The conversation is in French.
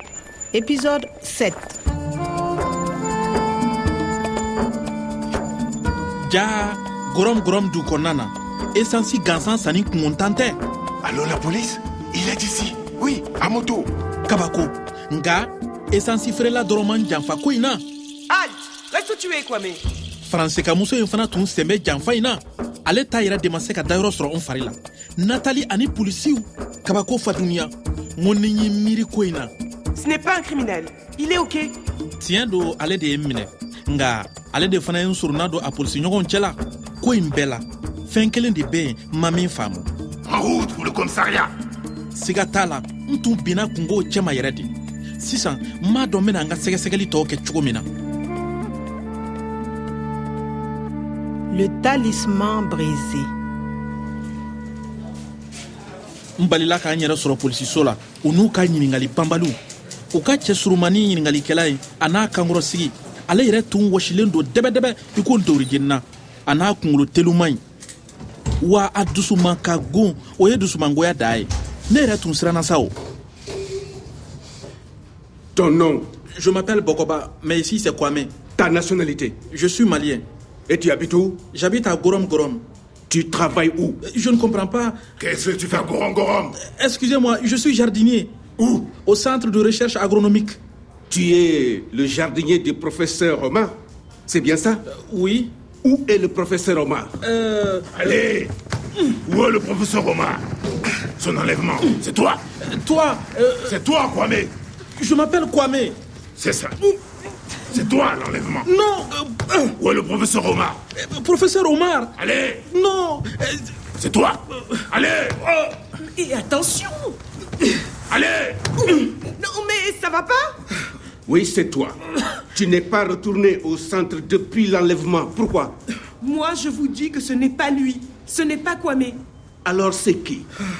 épisode 7. ja gɔrɔmgɔrɔm du kɔnɔna na esansi gansan sanni kunkuntan tɛ Allô la police Il est ici Oui, à moto kabako nga esansi feerela dɔrɔn man janfa ko in na Halte Reste où tu es, Kwame faransekamuso in fana tun sen bɛ janfa in na ale ta yɛrɛ de ma se ka dayɔrɔ sɔrɔ n fari la natali ani polisiw kabako fadunuya n ko ni n y'i miiri ko in na Ce n'est pas un criminel. Il est OK. tiɲɛ don ale de ye n minɛ nga ale de fana ye n surunna don a polisiɲɔgɔnw cɛla ko in bɛɛ la fɛn kelen de bɛ yen n ma min faamu En route pour le commissariat siga t'a la n tun binna kungow cɛma yɛrɛ de sisan n m'a dɔn n bena n ka sɛgɛsɛgɛli tɔw kɛ cogo min na Le talisman brisé. n balila k'an yɛrɛ sɔrɔ polisiso la u n'u ka ɲiningali banbaliw u ka cɛsurumani ɲiningalikɛla ye a n'a kankɔrɔsigi ale yɛrɛ tun wɔsilen don dɛbɛdɛbɛ i ko ntorijenina a n'a kungolo teluman ɲi wa a dusuman ka gon o ye dusumangoya daa ye ne yɛrɛ tun siranna sa o Ton nom, je m'appelle bokoba mais ici c'est kwame ta nationalité. je suis malien Et tu habites où j'habite à gorom gorom Tu travailles où je ne comprends pas Qu'est-ce que tu fais, Gorongorom Excusez-moi, je suis jardinier. Où Au centre de recherche agronomique. Tu es le jardinier du professeur Omar. C'est bien ça Oui. Où est le professeur Omar Euh, Allez Où est le professeur Omar Son enlèvement, c'est toi toi, euh, C'est toi, Kwame je m'appelle Kwame. C'est ça C'est toi, l'enlèvement Non, euh, Où est le professeur Omar euh, professeur Omar. Allez Non. euh, C'est toi Allez Oh Et attention Allez Non, mais ça va pas Oui, c'est toi. Tu n'es pas retourné au centre depuis l'enlèvement. Pourquoi Moi, je vous dis que ce n'est pas lui. Ce n'est pas Kwame. Alors c'est qui